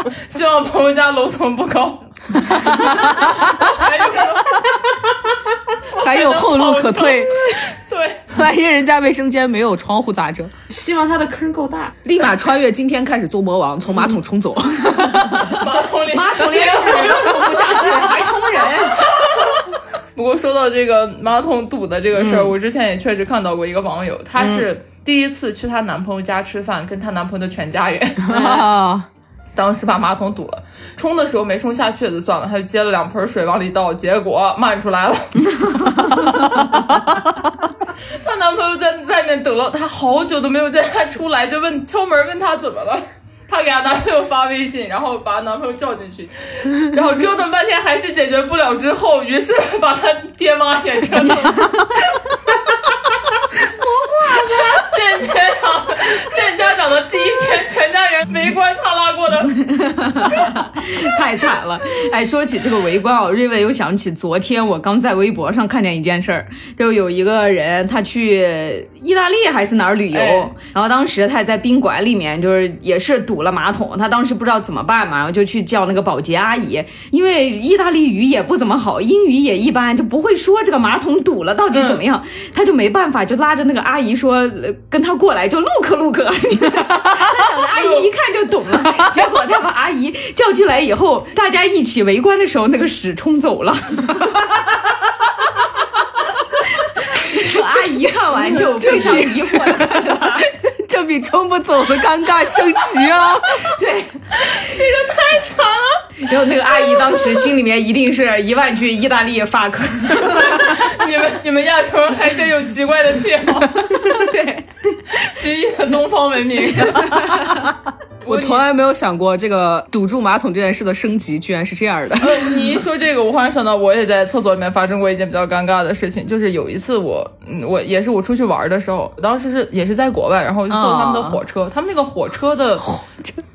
希望朋友家楼层不高，还有可能还有后路可退，对。 万一人家卫生间没有窗户咋整？希望他的坑够大。立马穿越今天开始做魔王，从马桶冲 走。马桶里，马桶连屎都冲不下去，还冲 人。不过说到这个马桶堵的这个事嗯儿，我之前也确实看到过一个网友，她是第一次去她男朋友家吃饭，跟她男朋友的全家人，啊，当时把马桶堵了，冲的时候没冲下去也就算了，她就接了两盆水往里倒，结果漫出来了。 她男朋友在外面等了她好久都没有见她出来，就问敲门问她怎么了。她给她男朋友发微信，然后把她男朋友叫进去，然后折腾半天还是解决不了，之后于是把她爹妈也折腾了。 见家长，见家长的第一天，全家人围观他拉过的 太惨了！哎，说起这个围观哦，瑞文又想起昨天我刚在微博上看见一件事儿，就有一个人他去意大利还是哪儿旅游，哎然后当时他在宾馆里面就是也是堵了马桶，他当时不知道怎么办嘛，然后就去叫那个保洁阿姨，因为意大利语也不怎么好，英语也一般，就不会说这个马桶堵了到底怎么样，他就没办法，就拉着那个阿姨说呃跟他过来，就 look look，他想着阿姨一看就懂了，结果他把阿姨叫进来以后，大家一起围观的时候，那个屎冲 走了。 阿姨看完就非常疑惑地看着他，这比冲不走的尴尬升级 啊！对，这个太惨了。然后那个阿姨当时心里面一定是一万句意大利 fuck。 你们你们亚洲人还真有奇怪的癖好，对， 奇异的东方文明。 呃我从来没有想过这个堵住马桶这件事的升级居然是这样的。呃，你一说这个，我忽然想到，我也在厕所里面发生过一件比较尴尬的事情，就是有一次我，嗯，我也是我出去玩的时候，当时是也是在国外，然后我就坐他们的火车，他们那个火车的。